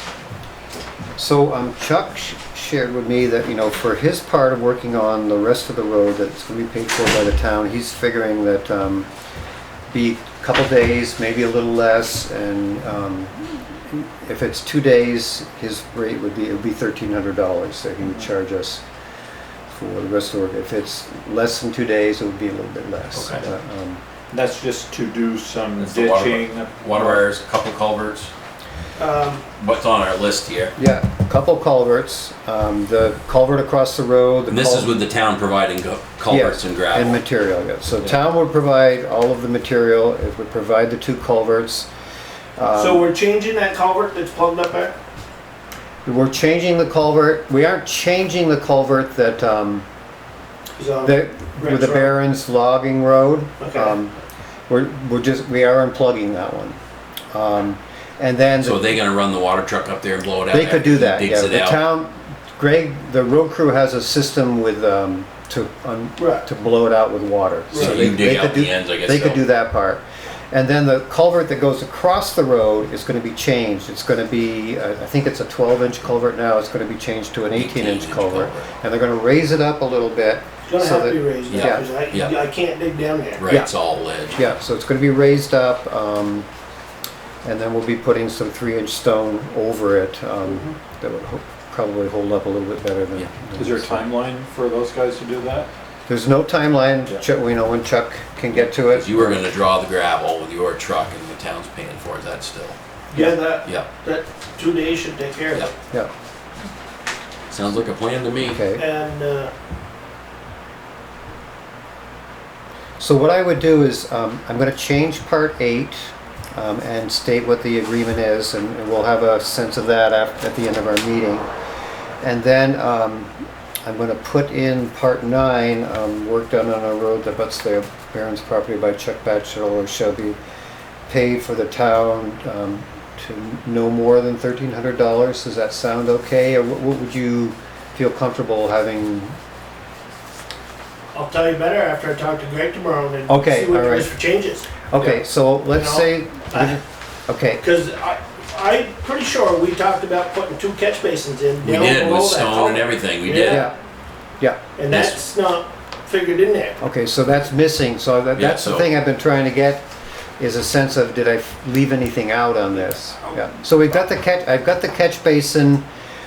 So um, Chuck sh- shared with me that, you know, for his part of working on the rest of the road that's gonna be paid for by the town, he's figuring that um, be a couple days, maybe a little less, and um, if it's two days, his rate would be, it would be thirteen hundred dollars that he would Mm-hmm. charge us for the rest of the work. If it's less than two days, it would be a little bit less. Okay. But, um, That's just to do some That's the water- ditching. Water wires, a couple culverts. Um, What's on our list here? Yeah, a couple culverts, um, the culvert across the road. the And this is cul- with the town providing go- culverts Yeah, And and gravel. material, yes. So town would provide all of the material, it would provide the two culverts. Um, Um, So we're changing that culvert that's plugged up there? We're changing the culvert, we aren't changing the culvert that, um, Is, um, that, with the Ranch Road. Barron's logging road. Okay. Um, We're, we're just, we are unplugging that one. Um, and then. the- So they gonna run the water truck up there and blow it out? They could after do he that, Digs yeah. it The out. town, Greg, the road crew has a system with, um, to, un- Right. to blow it out with water. So they- you they dig could out do- the ends, I guess. They could so. do that part. And then the culvert that goes across the road is gonna be changed. It's gonna be, uh, I think it's a twelve inch culvert now, it's gonna be changed to an eighteen 18-inch inch culvert. culvert. And they're gonna raise it up a little bit. It's gonna so have to that- be raised up, yeah, because I, yeah. I can't dig down there. Right, yeah. it's all ledge. Yeah, so it's gonna be raised up, um, and then we'll be putting some three inch stone over it, um, that would ho- probably hold up a little bit better than. Yeah. than Is there a this. timeline for those guys to do that? There's no timeline, Yeah. Chuck, we know when Chuck can get to Cause it. you were gonna draw the gravel with your truck and the town's paying for it, that's still, Yeah, that, yeah, that two days should take care of yeah. it. Yeah, Sounds like a plan to me. okay. And, uh, So what I would do is, um, I'm gonna change part eight, um, and state what the agreement is, and and we'll have a sense of that af- at the end of our meeting. And then, um, I'm gonna put in part nine, um, work done on a road that butts the Barron's property by Chuck Batchelor shall be paid for the town, um, to no more than thirteen hundred dollars. Does that sound okay, or what what would you feel comfortable having I'll tell you better after I talk to Greg tomorrow and Okay, see what all the right. list changes. Okay, so let's know, say, I- okay, Because I, I'm pretty sure we talked about putting two catch basins in. We down did below with that stone and culvert. everything, we Yeah. did. yeah, yeah, And Yes. that's not figured in there. okay, so that's missing, so that, Yeah, that's the so- thing I've been trying to get, is a sense of, did I leave anything out on this? Yeah, so we've got the catch, I've got the catch basin